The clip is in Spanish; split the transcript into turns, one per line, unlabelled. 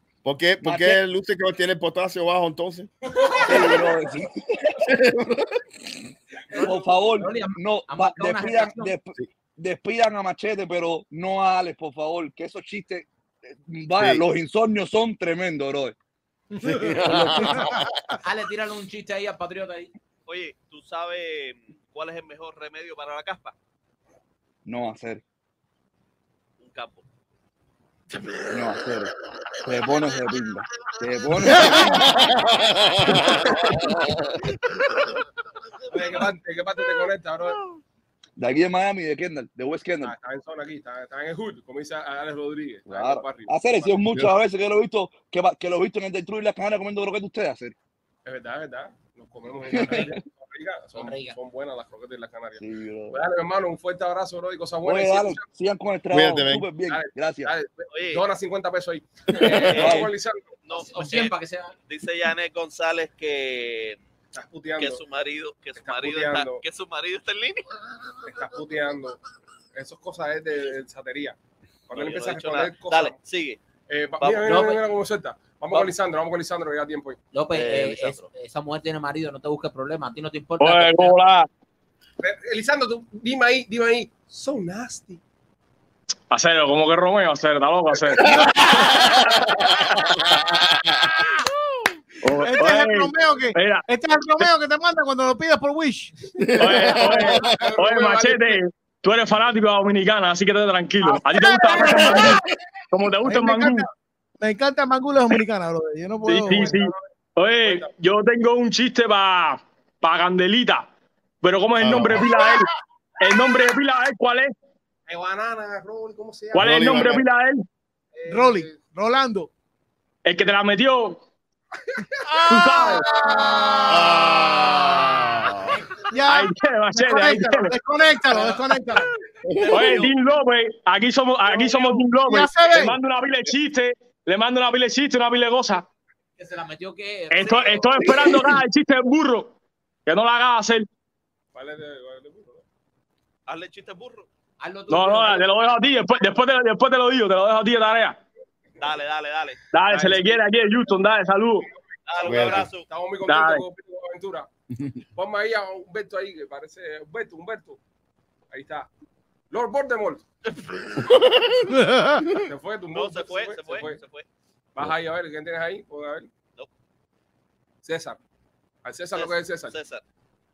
¿Por qué, por qué el Luther que tiene el potasio bajo entonces?
Por favor, no, va-
marcado una
despidan,
generación.
desp- despidan a Machete, pero no a Alex, por favor, que esos chistes, eh, vaya,
Sí.
los insomnios son tremendos, bro.
Ale, tírale un chiste ahí al patriota ahí.
Oye, ¿tú sabes mm, cuál es el mejor remedio para la caspa?
No hacer,
Un campo.
no hacer. Te pones de pinga. Te pones de pinga.
Oye, ¿qué parte, qué parte te conecta, bro?
De aquí de Miami, de Kendall, de West Kendall.
Ah, está en zona aquí, está, está en el hood, como dice Alex Rodríguez. está en el
Claro. Ah,
barrio.
Hacer eso muchas veces que lo he visto, que, va- que lo he visto en el Detroit y las cadenas comiendo croquetas ustedes hacer.
Es verdad, es verdad. Nos comemos en las Canarias. Son ricas, son, son buenas las croquetas de las Canarias. Pues dale, mi hermano, un fuerte abrazo, bro, y cosas buenas.
Oye,
Y
dale,
siempre-
sigan con el trabajo.
Cuídate, ven.
Súper bien. Gracias.
Oye,
Dona 50 pesos ahí.
Ay.
Juan Lisandro.
no,
O
eh,
100 para que sea.
dice Janet González que,
puteando.
que su marido, que su
Estás
marido está,
puteando.
que su marido está en línea.
Estás puteando. Esas cosas es de, de satería. Cuando
No,
él
yo no
empieza
he
a
dicho
responder
nada.
cosas.
Dale, sigue.
Eh, va-
Vamos,
mira, mira, mira,
López.
mira cómo suelta. Vamos, con
Vamos.
Lisandro, vamos con Lisandro, que ya tiempo. ahí.
López,
Eh,
eh,
Lisandro.
es- esa mujer tiene marido, no te busques problemas, a ti no te importa.
Oye,
que-
hola.
Eh, Lisandro, tú, dime ahí, dime ahí. So nasty.
Acero, ¿cómo que Romeo? Acero, está loco, acero.
Este es el Romeo que, este es el Romeo que te manda cuando lo pides por Wish.
Oye, Machete, tú eres fanático de la dominicana, así que estate tranquilo. A ti te gusta mucho el mangú. Como te gusta el
Me
mangú.
encanta, me encanta Mangú la dominicana, brother. Yo no
Sí,
puedo.
sí, sí. Oye, yo tengo un chiste para pa Candelita. Pero ¿cómo es el nombre de pila de él? ¿El nombre de pila de él cuál es?
Eh, banana, Rolly, ¿cómo se llama?
¿Cuál es el nombre de pila de él?
Eh, Rolly, Rolando.
El que te la metió. Tú sabes.
Ah. Ya.
Ahí tiene, Machete, ahí
Desconéctalo,
tiene.
desconéctalo, desconéctalo.
Oye, Tim López, aquí somos, aquí somos Tim
Ya
López.
se ve.
Le mando una pila de chiste, le mando una pila de chiste, una pila de goza.
Que se la metió que.
Estoy, estoy esperando nada el chiste del burro, que no la hagas hacer.
¿Cuál es de- cuál es de burro?
Hazle chiste burro.
Hazlo tú.
No, no, te lo dejo a ti, después, después, te, después te lo digo, te lo dejo a ti de tarea.
Dale, dale, dale.
Dale, se le quiere aquí a Houston, dale, saludos.
Dale, un
Cuídate.
abrazo.
Estamos muy
Dale.
contentos con Pico Aventura. Ponme ahí a Humberto ahí, que parece Humberto, Humberto. Ahí está. Lord Voldemort. se fue, tu
No, se fue, se fue, se fue.
Vas ahí a ver, ¿quién tienes ahí? Pon a ver. César. Al César, lo que es César.